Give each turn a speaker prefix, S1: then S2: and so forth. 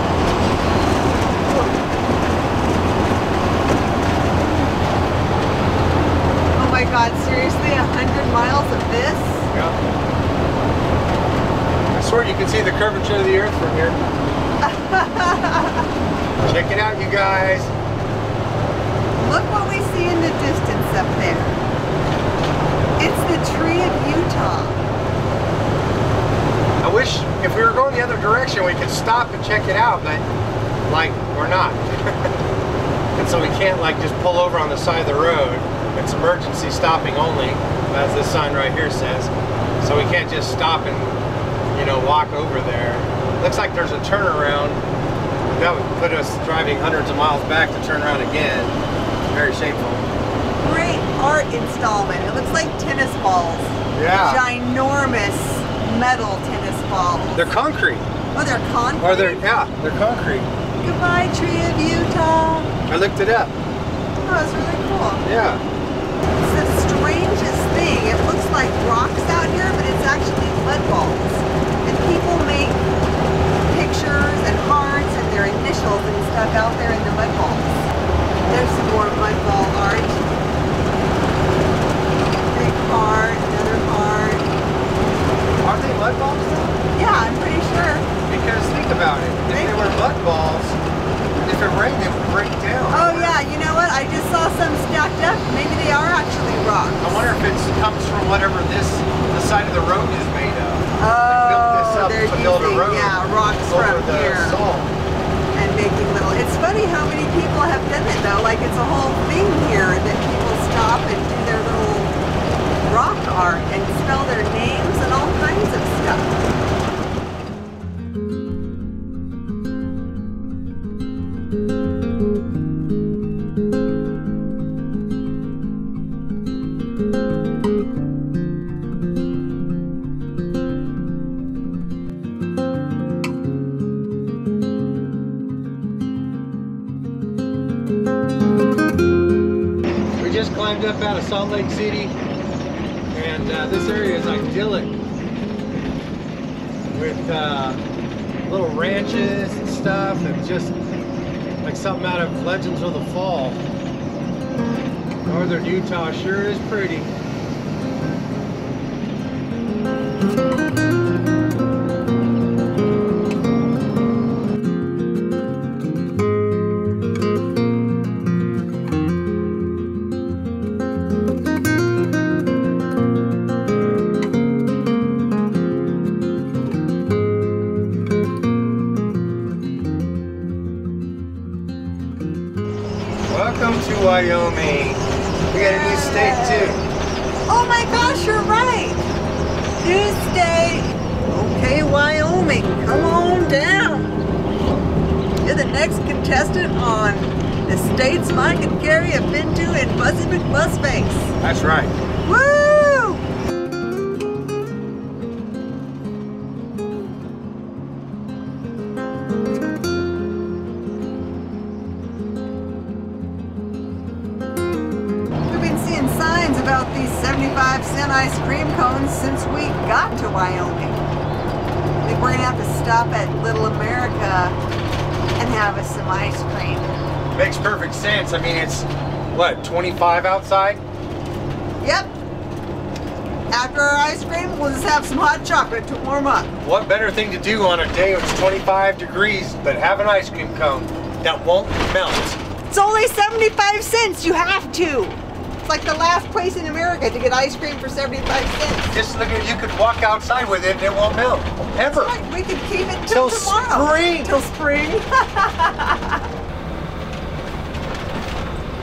S1: Oh my god, seriously? A hundred miles of this?
S2: Yeah. I swear you can see the curvature of the earth from here. Check it out, you guys.
S1: Look what we see in the distance up there. It's the tree of Utah.
S2: I wish if we were going the other direction, we could stop and check it out, but like we're not. and so we can't like just pull over on the side of the road. It's emergency stopping only, as this sign right here says. So we can't just stop and, you know, walk over there. Looks like there's a turnaround. That would put us driving hundreds of miles back to turn around again. Very shameful.
S1: Great art installment. It looks like tennis balls.
S2: Yeah.
S1: Ginormous metal tennis balls.
S2: They're concrete.
S1: oh, they're concrete.
S2: Or they're, yeah, they're concrete.
S1: Goodbye, tree of Utah.
S2: I looked it up.
S1: Oh, it's really cool.
S2: Yeah.
S1: It's the strangest thing. It looks like rocks out here, but it's actually mud balls. And people make pictures and hearts and their initials and stuff out there in the mud balls. There's some more mud ball art. Big heart, another heart.
S2: Are they mud balls though?
S1: Yeah, I'm pretty sure.
S2: Because think about it. If they were mud balls, if it rained, they would break down.
S1: Oh yeah, you know what? I just saw some stacked up. Maybe they are actually rocks.
S2: I wonder if it comes from whatever this, the side of the road is made of.
S1: Oh, they're
S2: to build a
S1: using,
S2: road
S1: yeah, rocks from here.
S2: salt.
S1: and making little. It's funny how many people have done it though. Like it's a whole thing here that people stop and do their little rock art and spell their names and all kinds of stuff.
S2: Just climbed up out of Salt Lake City, and uh, this area is idyllic with uh, little ranches and stuff, and just like something out of Legends of the Fall. Northern Utah sure is pretty. To Wyoming. We got a new state too.
S1: Oh my gosh, you're right. New state. Okay, Wyoming, come on down. You're the next contestant on the states Mike and Kerry have been to in Bussy McBusface.
S2: That's right.
S1: Little America and have us some ice cream.
S2: Makes perfect sense. I mean, it's what 25 outside.
S1: Yep. After our ice cream, we'll just have some hot chocolate to warm up.
S2: What better thing to do on a day when it's 25 degrees but have an ice cream cone that won't melt?
S1: It's only 75 cents. You have to. It's like the last place in America to get ice cream for 75 cents.
S2: Just look at you could walk outside with it and it won't melt. Ever.
S1: Right, we could keep it till,
S2: Till
S1: tomorrow.
S2: spring.
S1: Till spring.